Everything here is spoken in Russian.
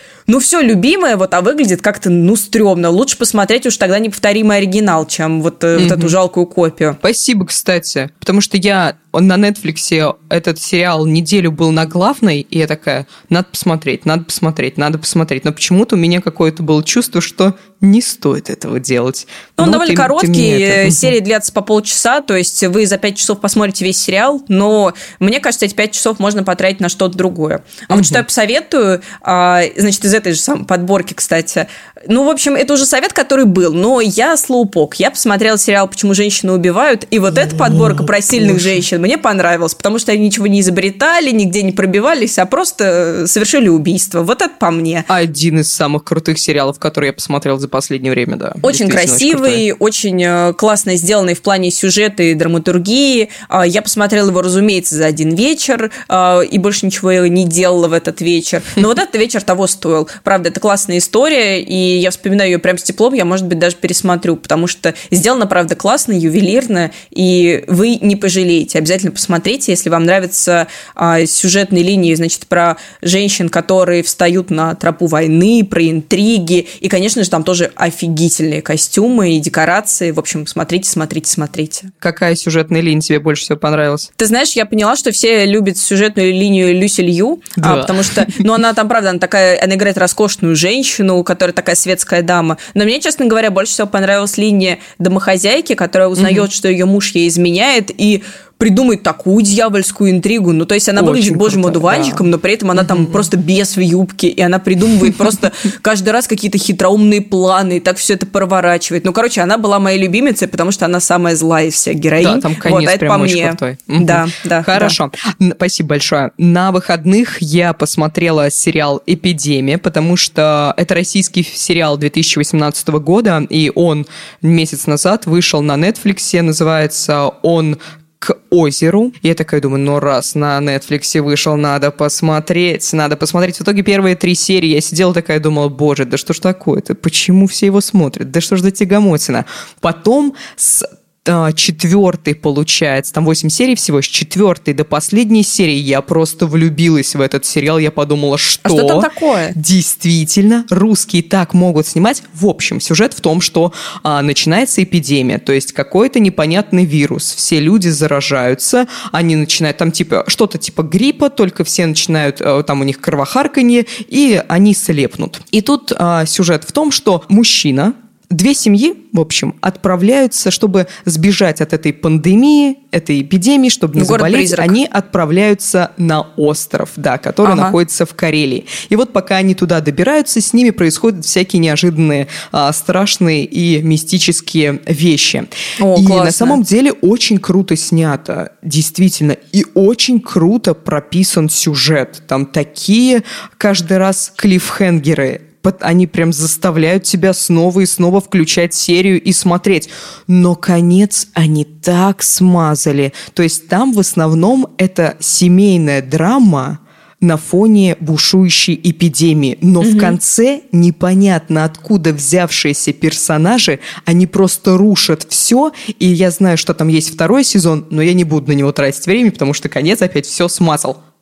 Ну, все любимое, вот, а выглядит как-то, ну, стрёмно. Лучше посмотреть уж тогда неповторимый оригинал, чем вот, э, вот эту жалкую копию. Спасибо, кстати. Потому что я на Netflix этот сериал неделю был на главной, и я такая, надо посмотреть, надо посмотреть, надо посмотреть. Но почему-то у меня какое-то было чувство, что не стоит этого делать. Ну, он Но довольно ты- ты короткий, мне это- э, серии длятся по полчаса, то есть вы за пять часов посмотрите весь сериал, но мне кажется, эти пять часов можно потратить на что-то другое. А вот что я посоветую, а, значит, из этой же самой подборки, кстати, ну, в общем, это уже совет, который был, но я слоупок. Я посмотрела сериал «Почему женщины убивают», и вот эта подборка про сильных женщин мне понравилась, потому что они ничего не изобретали, нигде не пробивались, а просто э, совершили убийство. Вот это по мне. Один из самых крутых сериалов, которые я посмотрел за последнее время, да. Очень красивый, очень, э, классно сделанный в плане сюжета и драматургии. А, Я посмотрела его, разумеется, за один вечер а, и больше ничего не делала в этот вечер. Но вот этот вечер того стоил. Правда, это классная история, и я вспоминаю ее прям с теплом, я, может быть, даже пересмотрю, потому что сделано, правда, классно, ювелирно, и вы не пожалеете. Обязательно посмотрите, если вам нравятся а, сюжетные линии, значит, про женщин, которые встают на тропу войны, про интриги, и, конечно же, там тоже офигительные костюмы и декорации. В общем, смотрите, смотрите, смотрите. Какая сюжетная линия тебе больше всего понравилась? Ты знаешь, я поняла, что все любят сюжетную линию Люси Лью, а, Да. потому что, ну, она там, правда, она такая, она играет роскошную женщину, которая такая светская дама. Но мне, честно говоря, больше всего понравилась линия домохозяйки, которая узнает, что ее муж ей изменяет, и придумает такую дьявольскую интригу. Ну, то есть она Очень выглядит божьим одуванчиком, да. но при этом она там просто без в юбке, и она придумывает просто каждый раз какие-то хитроумные планы, и так все это проворачивает. Ну, короче, она была моей любимицей, потому что она самая злая из всех героинь. Да, там конец вот, а это прям по очень мне. крутой. Да, да. Хорошо. Н- Спасибо большое. На выходных я посмотрела сериал «Эпидемия», потому что это российский сериал 2018 года, и он месяц назад вышел на Netflix, называется он к озеру. Я такая думаю, ну раз на Netflix вышел, надо посмотреть, надо посмотреть. В итоге первые три серии я сидела такая, думала, боже, да что ж такое-то? Почему все его смотрят? Да что ж за тягомотина? Потом с а, четвертый получается, там 8 серий всего, с четвертой до последней серии я просто влюбилась в этот сериал, я подумала, что... А что там такое? Действительно, русские так могут снимать. В общем, сюжет в том, что а, начинается эпидемия, то есть какой-то непонятный вирус. Все люди заражаются, они начинают, там типа что-то типа гриппа, только все начинают, э, там у них кровохарканье, и они слепнут. И тут а, сюжет в том, что мужчина, Две семьи, в общем, отправляются, чтобы сбежать от этой пандемии, этой эпидемии, чтобы не город заболеть, призрак. они отправляются на остров, да, который Ага. находится в Карелии. И вот пока они туда добираются, с ними происходят всякие неожиданные, а, страшные и мистические вещи. О, и классно. на самом деле очень круто снято, действительно, и очень круто прописан сюжет. Там такие каждый раз клиффхенгеры, они прям заставляют тебя снова и снова включать серию и смотреть. Но конец они так смазали. То есть там в основном это семейная драма, на фоне бушующей эпидемии. Но в конце непонятно откуда взявшиеся персонажи, они просто рушат все. И я знаю, что там есть второй сезон, но я не буду на него тратить время, потому что конец опять все смазал.